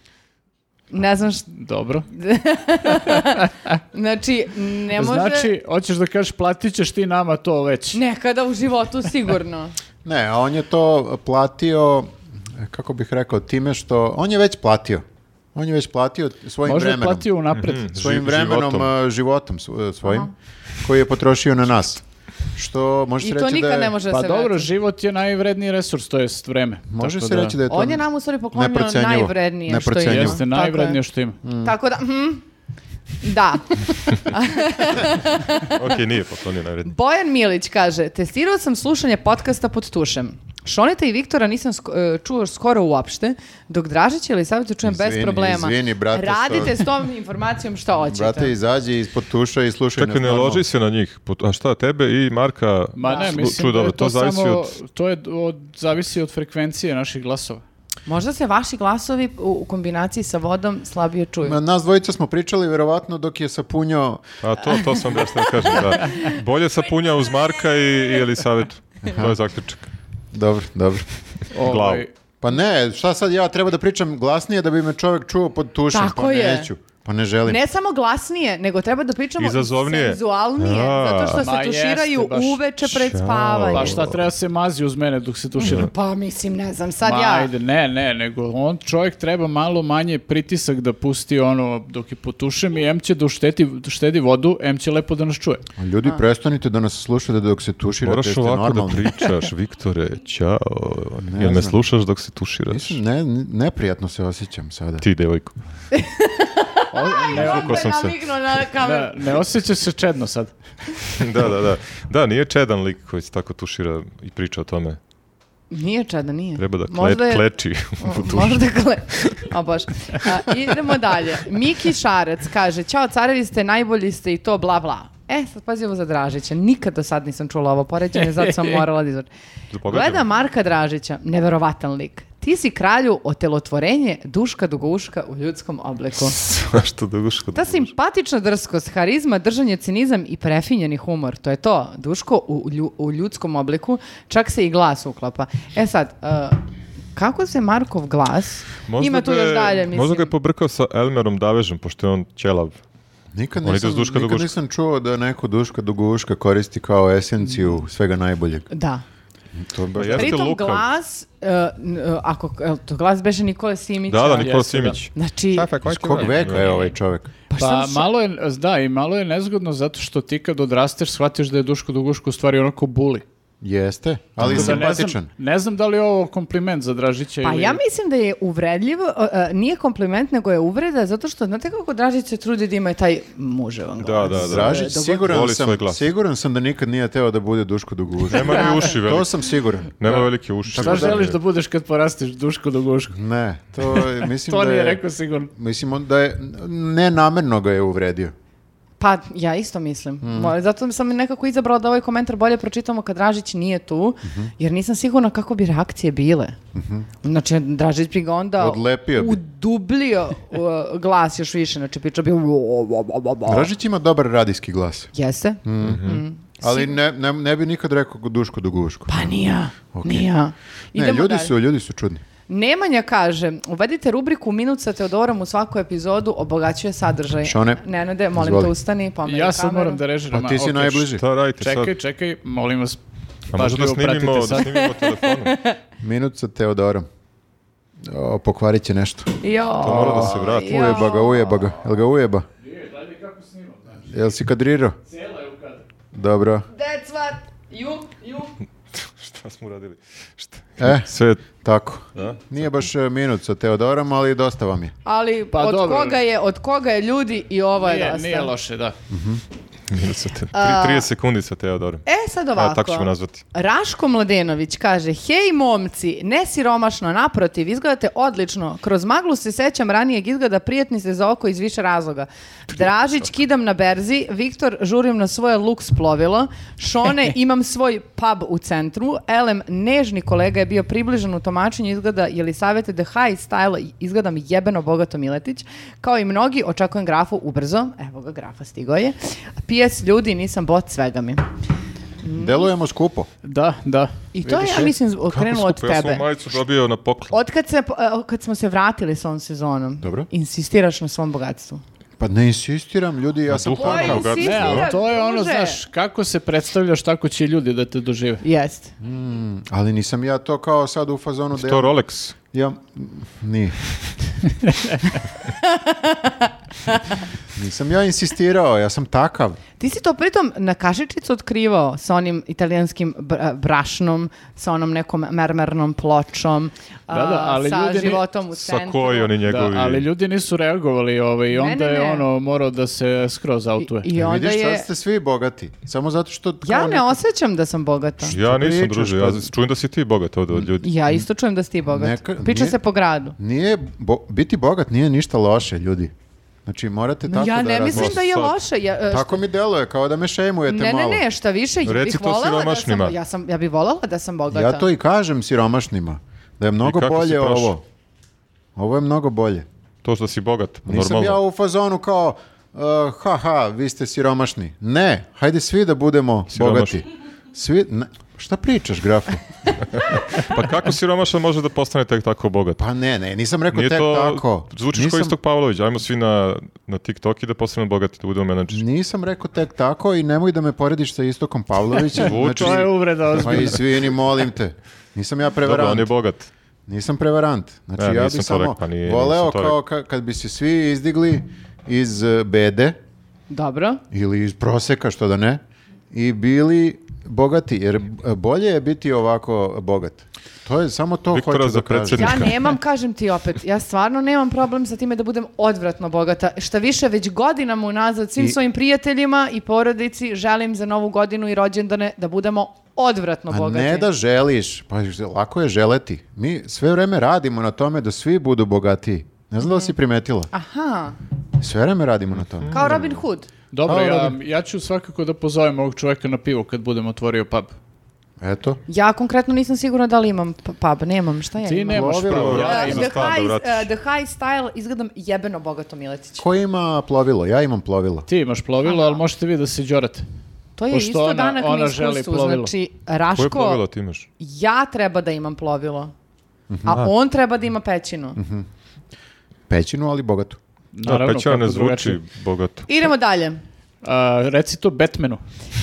Ne znam što, Dobro. znači, ne može... Znači, hoćeš da kažeš, platit ćeš ti nama to već. Nekada u životu sigurno. Ne, a on je to platio, kako bih rekao, time što... On je već platio. On je već platio svojim Možda je vremenom. platio unapred. Svojim Ži- vremenom, životom. životom, životom svo- svojim, koji je potrošio na nas. Što može I se to reći da nikad je... ne može da Pa se dobro, vrati. život je najvredniji resurs, to jest vreme. Može Tako se reći da je to... On je nam u stvari poklonio Neprocenjivo. najvrednije što ima. Neprocenjivo. Jeste Tako je. najvrednije što ima. Mm. Tako da, hm, da. Ok, nije, pa to nije najrednije. Bojan Milić kaže, testirao sam slušanje podcasta pod tušem. Šoneta i Viktora nisam sk- e, čuo skoro uopšte, dok Dražića ili Savicu čujem bez Izvini, problema. izvini, brate, što- Radite s tom informacijom šta hoćete. Brate, izađi ispod tuša i slušaj Čekaj, nas ne normalno. loži se na njih, Po- a šta, tebe i Marka Ma ču- ne, mislim čuj, da dobro, je to, zavisi samo, od... to je od, zavisi od frekvencije naših glasova. Možda se vaši glasovi u, u kombinaciji sa vodom slabije čuju. Ma, Nas dvojica smo pričali verovatno dok je sapunjao A to, to sam baš da kažem, da. Bolje sapunja uz Marka i, i Elisavetu. To je zaključak. Dobro, dobro. Ovaj, Pa ne, šta sad ja treba da pričam glasnije da bi me čovjek čuo pod tušem, Tako pa je. neću. Pa ne želim. Ne samo glasnije, nego treba da pričamo Izazovnije. senzualnije, A. zato što Ma jeste, se tuširaju baš. uveče pred Ćao. spavanje. pa šta treba se mazi uz mene dok se Mm. tuširam? Pa mislim, ne znam, sad Ma, ja... ajde, ne, ne, nego on čovjek treba malo manje pritisak da pusti ono dok je potušem i M će da ušteti, štedi vodu, M će lepo da nas čuje. Pa Ljudi, prestanite da nas slušate dok se tuširate, Moraš jeste ovako da normalni. pričaš, Viktore, čao. Jel me znam. slušaš dok se tuširaš? Mislim, ne, neprijatno se osjećam sada. Ti, devojko. O, ne, Izvukao sam se. Naviknuo na kameru. da, ne osjeća se čedno sad. da, da, da. Da, nije čedan lik koji se tako tušira i priča o tome. Nije čada, nije. Treba da kle- Možda je- kleči u tušu. Možda kle... O bože. A, idemo dalje. Miki Šarac kaže, Ćao, carevi ste, najbolji ste i to, bla, bla. E, sad pazimo za Dražića. Nikad do sad nisam čula ovo poređenje, zato sam morala da izvrti. Da pogledamo. Gleda Marka Dražića, neverovatan lik. Ti si kralju otelotvorenje duška duguška u ljudskom obliku. Svašta duguško. Ta simpatična drskost, harizma, držanje, cinizam i prefinjeni humor, to je to. Duško u, lju- u ljudskom obliku, čak se i glas uklapa. E sad, uh, kako se Markov glas, ima tu ga još je- dalje, mislim. Možda ga je pobrkao sa Elmerom Davežem, pošto je on ćelav. Nikad Oni idu nisam, s duška do nikad guška. nisam čuo da neko duška duguška koristi kao esenciju svega najboljeg. Da. To baš... Pa jeste Pritom lukav. glas, uh, n- uh, ako, jel to glas beše Nikole Simića. Da, da, Nikola Jeste, da. Simić. Znači, Iz kog veka je ovaj čovjek? pa šta Pa sam- malo je, da, i malo je nezgodno zato što ti kad odrasteš shvatiš da je Duško Duguško u stvari onako buli. Jeste, ali je Tako da Ne simpatičan. znam, ne znam da li je ovo kompliment za Dražića Pa ili... ja mislim da je uvredljivo, uh, uh, nije kompliment, nego je uvreda, zato što, znate kako Dražić se trudi da ima taj muževan glas. E, Da, da, da. Dražić, Dobro. siguran Voli svoj sam, glas. siguran sam da nikad nije teo da bude Duško Duguška. Nema ni uši To velike. sam siguran. Nema velike uši. Pa Šta želiš da budeš kad porastiš Duško Duguško? Ne, to je- mislim To da nije je... rekao sigurno. Mislim on da je, nenamerno ga je uvredio. Pa ja isto mislim. Mhm. Mo- Zato sam nekako izabrala da ovaj komentar bolje pročitamo kad Dražić nije tu, Mhm. jer nisam sigurna kako bi reakcije bile. Znači, Dražić bi ga onda Odlepio bi. udublio uh, glas još više, znači pričao bi... Dražić Mhm. ima dobar radijski glas, Jeste? Mm. ali ne, ne, ne bi nikad rekao duško do guško. Pa nije, nije. Ne, Idemo ljudi dalje. su, ljudi su čudni. Nemanja kaže, uvedite rubriku Minut sa Teodorom u svaku epizodu, obogaćuje sadržaj. Šone, Nenade, molim izvoli. te ustani, pomeri Ja sad Pa kameru. moram da režiram. Pa ti a, si ok, najbliži. Šta radite sad? Čekaj, čekaj, molim vas. A možda da pažljivo pratite snimimo, da sad. snimimo telefonom. Minut sa Teodorom. O, pokvarit će nešto. Jo, To mora da se vrati. Ja. Ujeba ga, ujeba ga. Jel ga ujeba? Jel si kadrirao? Dobro. that's what you, you Šta smo uradili? Šta? E, Sve, tako. da? Nije baš e, minut sa Teodorom, ali dosta vam je. Ali Pa od dobro. koga je, od koga je ljudi i ovo je Nije, dosta. nije loše, da. Minut sa te- tri- 30 sekundi sa Teodorom. E sad ovako. A, tako ćemo nazvati. Raško Mladenović kaže, hej momci, ne siromašno, naprotiv, izgledate odlično. Kroz maglu se sećam ranijeg izgleda, prijetni ste za oko iz više razloga. Dražić kidam na berzi, Viktor žurim na svoje luks plovilo, Šone imam svoj pub u centru, Elem nežni kolega je bio približan u tomačenju izgleda Jelisavete The High Style, izgledam jebeno bogato Miletić, kao i mnogi očekujem grafu ubrzo, evo ga grafa stigao je, PS ljudi nisam bot svega mi. Delujemo skupo. Da, da. I to je, Vidiš? ja mislim, krenulo od Skupo, Ja sam ovaj- tebe. ovu majicu dobio na poklon. Od kad, se, e, kad smo se vratili s ovom sezonom, Dobro. insistiraš na svom bogatstvu. Pa ne insistiram, ljudi, ja sam duha Oj, pokrao. insi- Ne, ali Sira, to je ono, znaš, kako se predstavljaš, tako će ljudi da te dožive. Jeste. Ali nisam ja to kao sad u fazonu da To je ja... Rolex. ja nije. nisam ja insistirao, ja sam takav. Ti si to pritom na kašičicu otkrivao sa onim italijanskim br- e, brašnom, sa onom nekom mermernom pločom, Da, da, a, ali sa ljudi ne- životom u Sa centru. koji oni Da, njegovi... ali ljudi nisu reagovali ovaj, i Ne, onda ne, je ne. ono morao da se skroz I, autuje. i onda E, Vidiš, je... sad ste svi bogati. Samo zato što... kao Ja ne neko- osjećam da sam bogata. Ja nisam, pričaš, druže. Ja pa- čujem da si ti bogat ovdje od ljudi. Ja isto čujem da si ti bogat. Neka- Priča nije- se po gradu. Nije, bo- biti bogat nije ništa loše, ljudi. Znači, morate tako ja da ne mislim razmišljate. da je Sad. loše. Ja, e, Tako mi deluje, kao da me šejmujete Ne, ne, malo. ne, šta više, ja Reci bih to voljela da sam, siromašnima. Dakle, ja sam, ja bih voljela da sam bogata. Ja to i kažem siromašnima, da je mnogo kako si bolje prošao? ovo. Ovo je mnogo bolje. To što si bogat, Nisam normalno. ja u fazonu kao, uh, haha, vi ste siromašni. Ne, hajde svi da budemo Siromašni. bogati. Svi, ne, šta pričaš, grafu? Pa kako siromašan može da postane tek tako bogat? Pa ne, ne, nisam rekao Nije tek to, tako. zvučiš kao Nisam- Istok Pavlović, ajmo svi na, na TikTok i da postanemo bogati, da budemo menadžeri. Nisam rekao tek tako i nemoj da me porediš sa Istokom Pavlovićem. Vuče. To je uvreda pa ozbiljna. izvini, molim te. Nisam ja Dobro, on prevarant. je bogat. Nisam prevarant. Znači, Ne, ja nisam bi to samo rekao, pa nije- voleo nisam to kao ka- kad bi se svi izdigli iz eh, bede Dobro. ili iz proseka, što da ne, i bili bogati, jer eh, bolje je biti ovako bogat. To je samo to Viktora hoću za da kažem. predsjednika. Ja nemam, kažem ti opet, ja stvarno nemam problem sa time da budem odvratno bogata. Šta više, već godinama unazad svim I- svojim prijateljima i porodici želim za novu godinu i rođendane da budemo odvratno A bogati. ne da želiš, pa lako je želeti. Mi sve vreme radimo na tome da svi budu bogatiji. Ne znam da li Mhm. si primetila. Aha, Sve vreme radimo Mhm. na tome. kao Robin Hood. Dobro, Hvala, ja, Robin. ja ću svakako da pozovem ovog čoveka na pivo kad budem otvorio pub. Eto. Ja konkretno nisam sigurna da li imam p- pub, nemam, šta ja Ti imam? nemaš Plovilo, pravo, ja bravo. Uh, imam imam. the, stan da high, vratiš. uh, the high style izgledam jebeno bogato Miletić. Ko ima plovilo? Ja imam plovilo. Ti imaš plovilo, ali možete vi da se đorate. To je Pošto isto ona- danak ona na želi iskustvu. plovilo. Znači, Koje plovilo Raško, ti imaš? ja treba da imam plovilo. Mhm. A on treba da ima pećinu. Pećinu, ali bogatu. Naravno, da, pećina ne kako zvuči drugačije. bogato. Idemo dalje. A, reci to Batmanu.